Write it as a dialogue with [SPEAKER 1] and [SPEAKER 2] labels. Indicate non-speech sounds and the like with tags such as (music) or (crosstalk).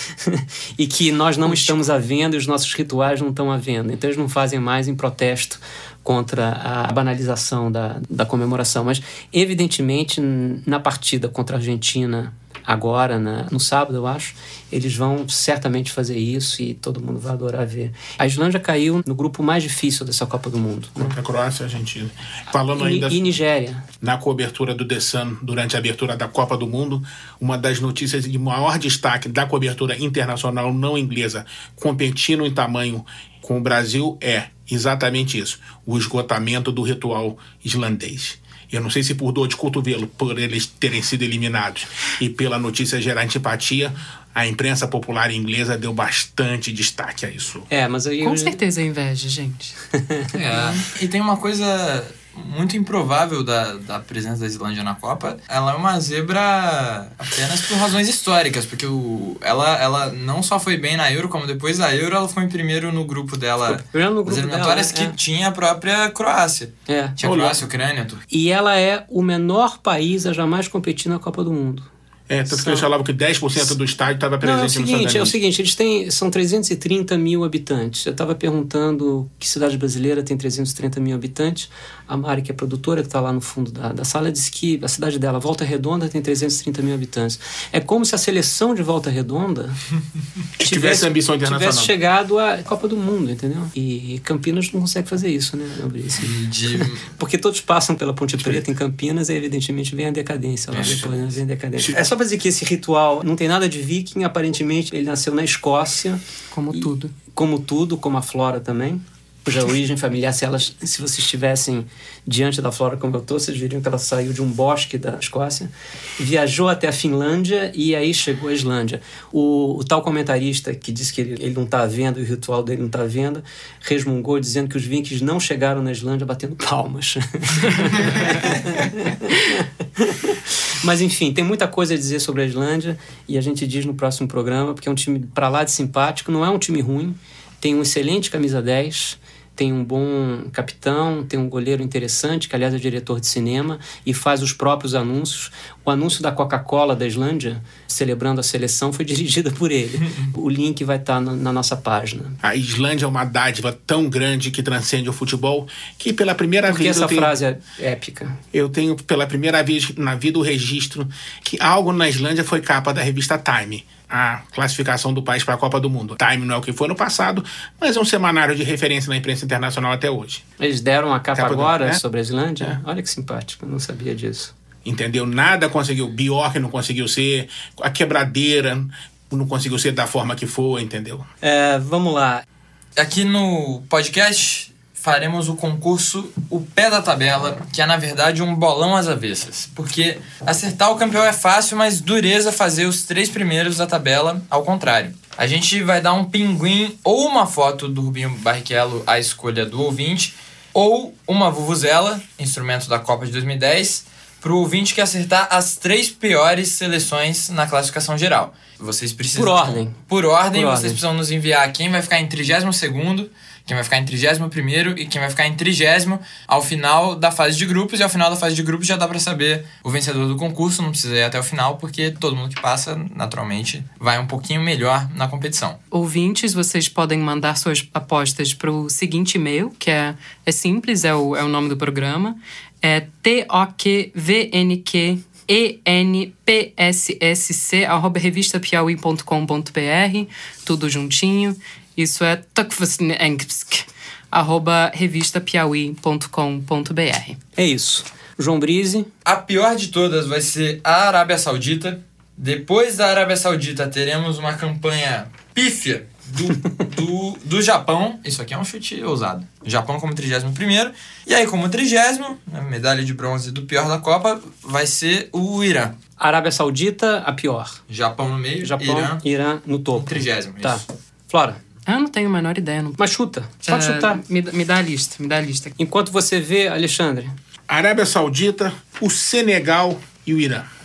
[SPEAKER 1] e que nós não estamos à venda e os nossos rituais não estão à venda. Então eles não fazem mais em protesto contra a banalização da, da comemoração. Mas, evidentemente, na partida contra a Argentina, agora, na- no sábado, eu acho, eles vão certamente fazer isso e todo mundo vai adorar ver. A Islândia caiu no grupo mais difícil dessa Copa do Mundo. né?
[SPEAKER 2] A Croácia e a Argentina. Falando
[SPEAKER 1] E,
[SPEAKER 2] ainda
[SPEAKER 1] e Nigéria.
[SPEAKER 2] na cobertura do The Sun durante a abertura da Copa do Mundo, uma das notícias de maior destaque da cobertura internacional não inglesa, competindo em tamanho com o Brasil, é exatamente isso: o esgotamento do ritual islandês. Eu não sei se por dor de cotovelo, por eles terem sido eliminados e pela notícia gerar antipatia, a imprensa popular inglesa deu bastante destaque a isso.
[SPEAKER 1] É, mas aí.
[SPEAKER 3] Com certeza é inveja, gente. (laughs)
[SPEAKER 4] É. E tem uma coisa muito improvável da, da presença da Islândia na Copa. Ela é uma zebra apenas por razões históricas, porque o, ela, ela não só foi bem na Euro, como depois da Euro ela foi em primeiro no grupo dela.
[SPEAKER 1] Primeiro no grupo
[SPEAKER 4] eliminatórias
[SPEAKER 1] dela,
[SPEAKER 4] que
[SPEAKER 1] é.
[SPEAKER 4] tinha a própria Croácia.
[SPEAKER 1] É.
[SPEAKER 4] Tinha
[SPEAKER 2] Olha.
[SPEAKER 4] Croácia, Ucrânia, Turquia.
[SPEAKER 1] E ela é o menor país a jamais competir na Copa do Mundo.
[SPEAKER 2] É, tanto que eles falavam que 10% do estádio estava presente
[SPEAKER 1] Não, é o
[SPEAKER 2] no
[SPEAKER 1] seguinte, é o seguinte, eles têm, são 330 mil habitantes. Eu estava perguntando que cidade brasileira tem 330 mil habitantes. A Mari, que é produtora, que está lá no fundo da, da sala, disse que a cidade dela, Volta Redonda, tem 330 mil habitantes. É como se a seleção de Volta Redonda (laughs)
[SPEAKER 2] Tivesse ambição internacional.
[SPEAKER 1] tivesse chegado à Copa do Mundo, entendeu? E Campinas não consegue fazer isso, né, Fabrício?
[SPEAKER 4] De, (laughs)
[SPEAKER 1] Porque todos passam pela Ponte Preta em Campinas e, evidentemente, vem a decadência lá depois, né? Vem a decadência. É só pra dizer que esse ritual não tem nada de viking, aparentemente ele nasceu na Escócia,
[SPEAKER 3] Como
[SPEAKER 1] E-
[SPEAKER 3] tudo.
[SPEAKER 1] como tudo, como a flora também. Cuja (laughs) origem familiar, se, elas, se vocês estivessem diante da flora como eu estou, vocês viriam que ela saiu de um bosque da Escócia, viajou até a Finlândia e aí chegou à Islândia. O, o tal comentarista que disse que ele, ele não está vendo o ritual dele não está vendo, resmungou dizendo que os vikings não chegaram na Islândia batendo palmas. (laughs) Mas enfim, tem muita coisa a dizer sobre a Islândia e a gente diz no próximo programa, porque é um time para lá de simpático, não é um time ruim, tem um excelente camisa 10 tem um bom capitão, tem um goleiro interessante, que aliás é diretor de cinema, e faz os próprios anúncios. O anúncio da Coca-Cola da Islândia, celebrando a seleção, foi (laughs) dirigido por ele. o link vai estar na, na nossa página.
[SPEAKER 2] A Islândia é uma dádiva tão grande que transcende o futebol que pela primeira
[SPEAKER 1] Por que
[SPEAKER 2] vez
[SPEAKER 1] essa
[SPEAKER 2] eu tenho,
[SPEAKER 1] frase é épica?
[SPEAKER 2] eu tenho pela primeira vez na vida o registro que algo na Islândia foi capa da revista Time. A classificação do país para a Copa do Mundo. Time não é o que foi no passado, mas é um semanário de referência na imprensa internacional até hoje.
[SPEAKER 1] Eles deram a capa,
[SPEAKER 2] Capa do-
[SPEAKER 1] agora
[SPEAKER 2] né?
[SPEAKER 1] sobre a Islândia? Olha que simpático, não sabia disso.
[SPEAKER 2] Entendeu? Nada conseguiu. Bjork não conseguiu ser. A quebradeira não conseguiu ser da forma que foi, entendeu?
[SPEAKER 1] É, vamos lá.
[SPEAKER 4] Aqui no podcast faremos o concurso O Pé da Tabela, que é na verdade um bolão às avessas. Porque acertar o campeão é fácil, mas dureza fazer os três primeiros da tabela ao contrário. A gente vai dar um pinguim ou uma foto do Rubinho Barrichello à escolha do ouvinte, ou uma vuvuzela, instrumento da Copa de 2010, para o ouvinte que acertar as três piores seleções na classificação geral. Vocês precisam.
[SPEAKER 1] Por ordem.
[SPEAKER 4] Por ordem,
[SPEAKER 1] Por
[SPEAKER 4] vocês
[SPEAKER 1] ordem.
[SPEAKER 4] precisam nos enviar quem vai ficar em 32 quem vai ficar em 31 e quem vai ficar em 30 ao final da fase de grupos. E ao final da fase de grupos já dá pra saber o vencedor do concurso, não precisa ir até o final, porque todo mundo que passa, naturalmente, vai um pouquinho melhor na competição.
[SPEAKER 3] Ouvintes, vocês podem mandar suas apostas para o seguinte e-mail, que é, é simples, é o, é o nome do programa. É T-O-Q-V-N-Q enpssc, arroba revistapiauí.com.br, tudo juntinho. Isso é arroba revistapiauí.com.br.
[SPEAKER 1] É isso. João Brise,
[SPEAKER 4] A pior de todas vai ser a Arábia Saudita. Depois da Arábia Saudita, teremos uma campanha pífia do, do, do Japão. Isso aqui é um chute ousado. Japão como 31 E aí, como 30 a medalha de bronze do pior da Copa, vai ser o Irã.
[SPEAKER 1] Arábia Saudita, a pior.
[SPEAKER 4] Japão no meio,
[SPEAKER 1] Japão,
[SPEAKER 4] Irã
[SPEAKER 1] Irã, no topo.
[SPEAKER 4] trigésimo.
[SPEAKER 1] Tá.
[SPEAKER 4] isso.
[SPEAKER 1] Flora,
[SPEAKER 3] Eu não tenho a menor ideia. Não...
[SPEAKER 1] mas chuta. Pode
[SPEAKER 3] É,
[SPEAKER 1] chutar.
[SPEAKER 3] Me, dá- me dá a lista, me dá a lista.
[SPEAKER 1] Enquanto você vê, Alexandre,
[SPEAKER 2] Arábia Saudita, o Senegal e o Irã.